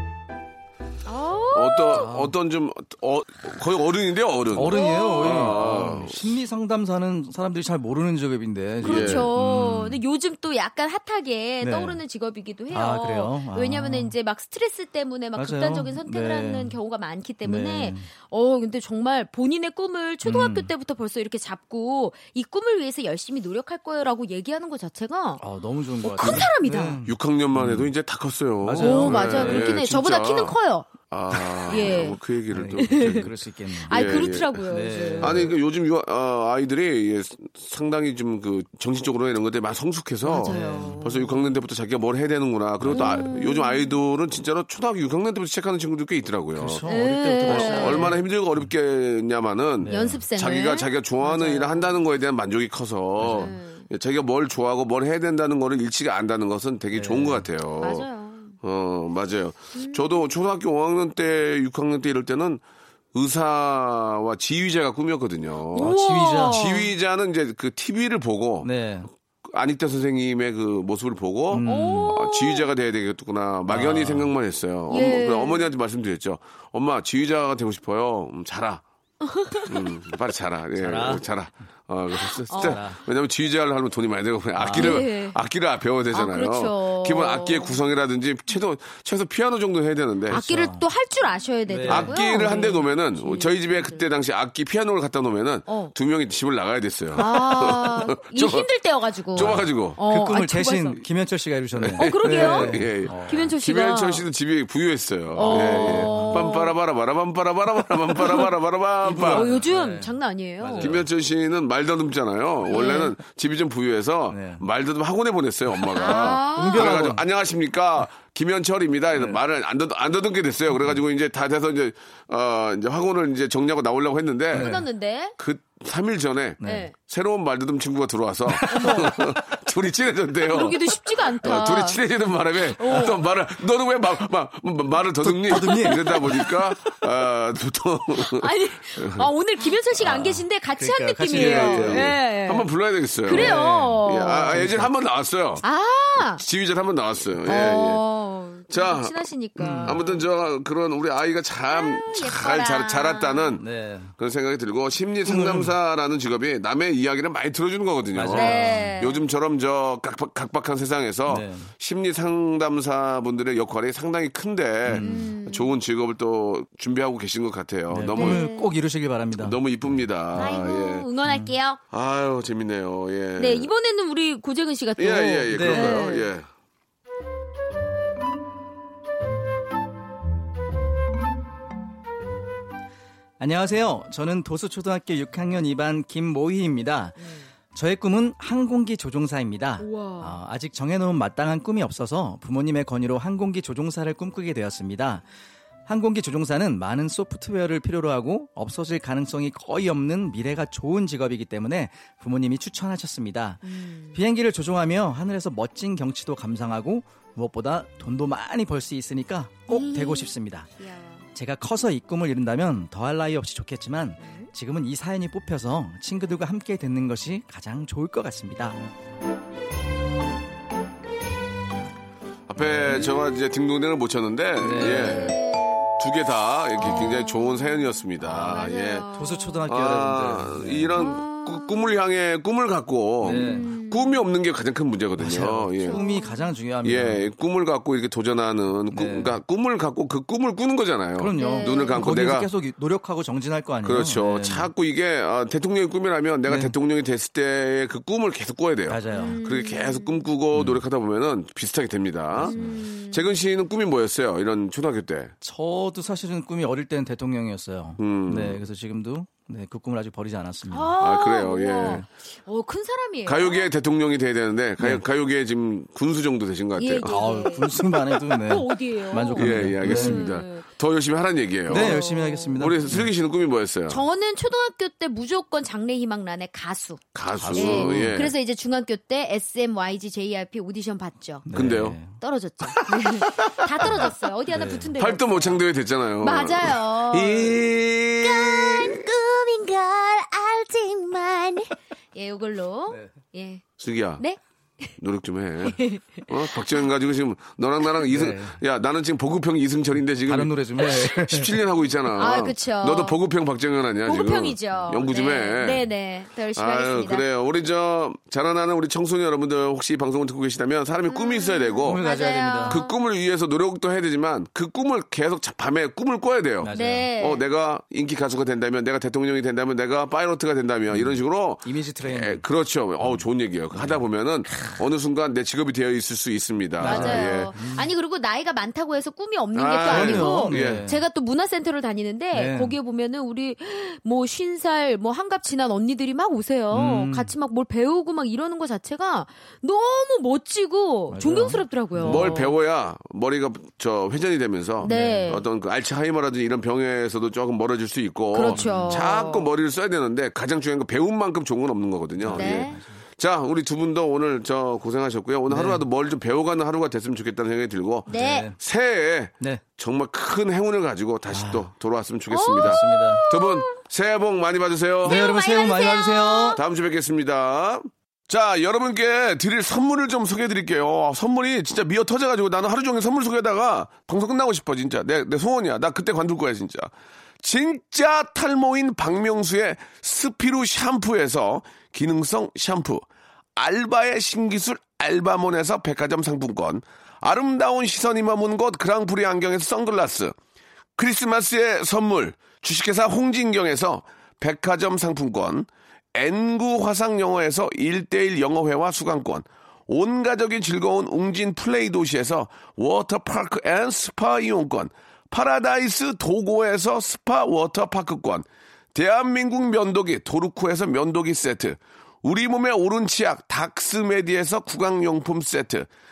어떤 어떤 좀 어, 거의 어른인데요, 어른. 어른이에요. 어른. 아. 심리 상담사는 사람들이 잘 모르는 직업인데. 음. 그렇죠. 근데 요즘 또 약간 핫하게 네. 떠오르는 직업이기도 해요. 아, 그래요? 아. 왜냐하면 이제 막 스트레스 때문에 막 맞아요. 극단적인 선택을 네. 하는 경우가 많기 때문에 네. 어 근데 정말 본인의 꿈을 초등학교 음. 때부터 벌써 이렇게 잡고 이 꿈을 위해서 열심히 노력할 거예요라고 얘기하는 것 자체가 아, 너무 좋은 것 어, 큰 같아요. 네. 사람이다. 6학년만 해도 이제 다 컸어요. 예, 맞아요. 오 네. 맞아요 그렇긴 해. 진짜. 저보다 키는 커요. 아, 예. 뭐그 얘기를 또. 네, 그럴 수 있겠네요. 아 예, 그렇더라고요. 예. 요즘. 아니 그 요즘 유, 아, 아이들이 예, 상당히 좀 그 정신적으로 이런 것들이 많이 성숙해서 맞아요. 벌써 6학년 때부터 자기가 뭘 해야 되는구나. 그리고 또 아- 요즘 아이돌은 진짜로 초등학교 6학년 때부터 시작하는 친구도 꽤 있더라고요. 그렇죠. 네. 어릴 때부터 벌써. 네. 얼마나 힘들고 어렵겠냐마는 네. 연습생을 네. 자기가 자기가 좋아하는 일을 한다는 거에 대한 만족이 커서 예, 자기가 뭘 좋아하고 뭘 해야 된다는 거를 일치가 안다는 것은 되게 네. 좋은 것 같아요. 맞아요. 어, 맞아요. 저도 초등학교 5학년 때, 6학년 때 이럴 때는 의사와 지휘자가 꿈이었거든요. 아, 지휘자. 지휘자는 이제 그 TV를 보고 네. 안익태 선생님의 그 모습을 보고 음. 아, 지휘자가 돼야 되겠구나 막연히 생각만 했어요. 엄마, 아. 예. 그래서 어머니한테 말씀드렸죠. 엄마 지휘자가 되고 싶어요. 음, 자라. 음, 빨리 자라. 예, 자라. 자라. 어, 그래서 진짜 왜냐면 지휘자를 하면 돈이 많이 들고 그냥 악기를 예. 악기를 배워야 되잖아요. 아, 그렇죠. 기본 악기의 구성이라든지 최소 최소 피아노 정도 해야 되는데 악기를 또 할 줄 아셔야 되더라고요. 악기를 한 대 네. 놓으면은 저희 집에 그때 당시 악기 피아노를 갖다 놓으면은 어. 두 명이 집을 나가야 됐어요. 아, 이 좁아- 힘들 때여가지고. 좁아가지고. 어, 그 꿈을 아, 좁아서. 대신 김현철 씨가 이루셨네요. 어, 그러게요. 예, 예. 김현철 씨가. 김현철 씨도 집이 부유했어요. 어. 예, 예. 빰빠라바라바라 빰빠라바라바라 빰빠라바라바라 어, 빰빠. 요즘 장난 아니에요. 김현철 씨는 말더듬잖아요. 원래는 집이 좀 부유해서 네. 말더듬 학원에 보냈어요, 엄마가. 아. 그래가지고 안녕하십니까 김현철입니다. 그래서 말을 안, 더듬, 안 더듬게 됐어요. 그래가지고 이제 다 돼서 이제 어 이제 학원을 이제 정리하고 나오려고 했는데 끊었는데. 그 3일 전에 네. 새로운 말듣음 친구가 들어와서 둘이 친해졌대요. 그러기도 쉽지가 않다. 어. 어, 둘이 친해지는 바람에 또 말을 너는 왜 막, 막, 막 말을 더듬니? 더듬니? 이러다 보니까 아, 보통 아니, 아, 오늘 김현철 씨가 안 계신데 같이 한 그러니까 같이 느낌이에요. 해야죠. 예. 한번 불러야 되겠어요. 그래요. 예, 아, 예전에 한번 나왔어요. 아, 지휘자 한번 나왔어요. 예, 예. 어, 자, 음, 친하시니까. 아무튼 저 그런 우리 아이가 참 잘 예뻐라. 자랐다는 네. 그런 생각이 들고 심리 상담사라는 직업이 남의 이야기를 많이 들어주는 거거든요. 맞아요. 네. 요즘처럼 저 각박, 각박한 세상에서 네. 심리 상담사 분들의 역할이 상당히 큰데 음. 좋은 직업을 또 준비하고 계신 것 같아요. 음. 네, 너무 꿈을 꼭 이루시길 바랍니다. 너무 이쁩니다. 아이고, 예. 응원할게요. 아유 재밌네요. 예. 네, 이번에는 우리 고재근 씨가 또. 예, 예, 예, 네. 그런가요? 예. 안녕하세요. 저는 도수초등학교 6학년 2반 김모희입니다. 저의 꿈은 항공기 조종사입니다. 어, 아직 정해놓은 마땅한 꿈이 없어서 부모님의 권유로 항공기 조종사를 꿈꾸게 되었습니다. 항공기 조종사는 많은 소프트웨어를 필요로 하고 없어질 가능성이 거의 없는 미래가 좋은 직업이기 때문에 부모님이 추천하셨습니다. 비행기를 조종하며 하늘에서 멋진 경치도 감상하고 무엇보다 돈도 많이 벌 수 있으니까 꼭 되고 싶습니다. 제가 커서 이 꿈을 이룬다면 더할 나위 없이 좋겠지만 네. 지금은 이 사연이 뽑혀서 친구들과 함께 듣는 것이 가장 좋을 것 같습니다. 아. 네. 앞에 제가 이제 딩동댕을 못 쳤는데 네. 예. 두 개 다 이렇게 어. 굉장히 좋은 사연이었습니다. 아, 예. 도수초등학교 아, 여러분들. 이런 꾸- 꿈을 향해 꿈을 갖고 음. 네. 꿈이 없는 게 가장 큰 문제거든요. 예. 꿈이 가장 중요합니다. 예, 꿈을 갖고 이렇게 도전하는 꿈, 네. 그러니까 꿈을 갖고 그 꿈을 꾸는 거잖아요. 네. 그럼요. 눈을 감고 거기에서 내가 계속 노력하고 정진할 거 아니에요. 그렇죠. 네. 자꾸 이게 아, 대통령의 꿈이라면 내가 네. 대통령이 됐을 때의 그 꿈을 계속 꿔야 돼요. 맞아요. 음. 음. 그렇게 계속 꿈꾸고 노력하다 보면은 비슷하게 됩니다. 재근 씨는 꿈이 뭐였어요? 이런 초등학교 때. 저도 사실은 꿈이 어릴 때는 대통령이었어요. 음. 네, 그래서 지금도 네, 그 꿈을 아직 버리지 않았습니다. 아, 그래요. 예. 어, 큰 사람이에요. 가요계 대통령이 돼야 되는데 가요, 네. 가요계에 지금 군수 정도 되신 것 같아요. 예, 예. 아우, 군수만 해도 네. 또 어디예요? 네. 만족합니다. 예, 예, 알겠습니다. 더 열심히 하라는 얘기예요. 네, 열심히 하겠습니다. 우리 슬기 씨는 꿈이 뭐였어요? 저는 초등학교 때 무조건 장래희망란의 가수. 가수. 예. 예. 그래서 이제 중학교 때 SMYG JRP 오디션 봤죠. 네. 근데요? 떨어졌죠. 네. 다 떨어졌어요. 어디 하나 붙은 데가 팔도 모창대회 됐잖아요. 네. 맞아요. 이... 꿈인 걸 알지만 예, 요걸로 네. 예. 슬기야. 네? 노력 좀 해. 어? 박지현 가지고 지금 너랑 나랑 이승, 야, 나는 지금 보급형 이승철인데 지금. 네. 다른 노래 좀 해. 17년 하고 있잖아. 아, 그쵸. 너도 보급형 박정현 아니야, 지금? 보급형이죠. 연구 좀 네. 해. 네, 네. 더 열심히 아유, 하겠습니다. 그래요. 우리 저, 자라나는 우리 청소년 여러분들 혹시 이 방송을 듣고 계시다면 사람이 음. 꿈이 있어야 되고, 꿈을 가져야 맞아요. 됩니다. 그 꿈을 위해서 노력도 해야 되지만, 그 꿈을 계속 자- 밤에 꿈을 꿔야 돼요. 맞아요. 네. 어, 내가 인기 가수가 된다면, 내가 대통령이 된다면, 내가 파이로트가 음. 된다면, 이런 식으로 이미지 트레이닝. 음. 예, 그렇죠. 어, 좋은 얘기예요. 하다 보면은 어느 순간 내 직업이 되어 있을 수 있습니다. 맞아요. 예. 아니 그리고 나이가 많다고 해서 꿈이 없는 게 또 아, 아, 니고 그럼요. 예. 제가 또 문화센터를 다니는데 네. 거기에 보면은 우리 뭐 쉰살 뭐 한갑 지난 언니들이 막 오세요. 같이 막 뭘 배우고 막 이러는 거 자체가 너무 멋지고 존경스럽더라고요. 뭘 배워야 머리가 저 회전이 되면서 어. 네. 어떤 그 알츠하이머라든지 이런 병에서도 조금 멀어질 수 있고 그렇죠. 자꾸 머리를 써야 되는데 가장 중요한 건 배운 만큼 좋은 건 없는 거거든요. 네. 예. 자, 우리 두 분도 오늘 저 고생하셨고요. 오늘 하루라도 뭘 좀 배워가는 하루가 됐으면 좋겠다는 생각이 들고 네. 새해에 네. 정말 큰 행운을 가지고 다시 또 돌아왔으면 좋겠습니다. 맞습니다. 두 분 새해 복 많이 받으세요. 네, 여러분 새해 복 많이 받으세요. 다음 주에 뵙겠습니다. 자, 여러분께 드릴 선물을 좀 소개해 드릴게요. 선물이 진짜 미어 터져가지고 나는 하루 종일 선물 소개하다가 방송 끝나고 싶어, 진짜. 내, 내 소원이야. 나 그때 관둘 거야, 진짜. 진짜 탈모인 박명수의 스피루 샴푸에서 기능성 샴푸. 알바의 신기술 알바몬에서 백화점 상품권. 아름다운 시선이 머문 곳 그랑프리 안경에서 선글라스. 크리스마스의 선물 주식회사 홍진경에서 백화점 상품권 N구 화상영어에서 1대1 영어회화 수강권 온가족이 즐거운 웅진 플레이 도시에서 워터파크 앤 스파 이용권 파라다이스 도고에서 스파 워터파크권 대한민국 면도기 도르코에서 면도기 세트 우리 몸의 오른 치약 닥스메디에서 구강용품 세트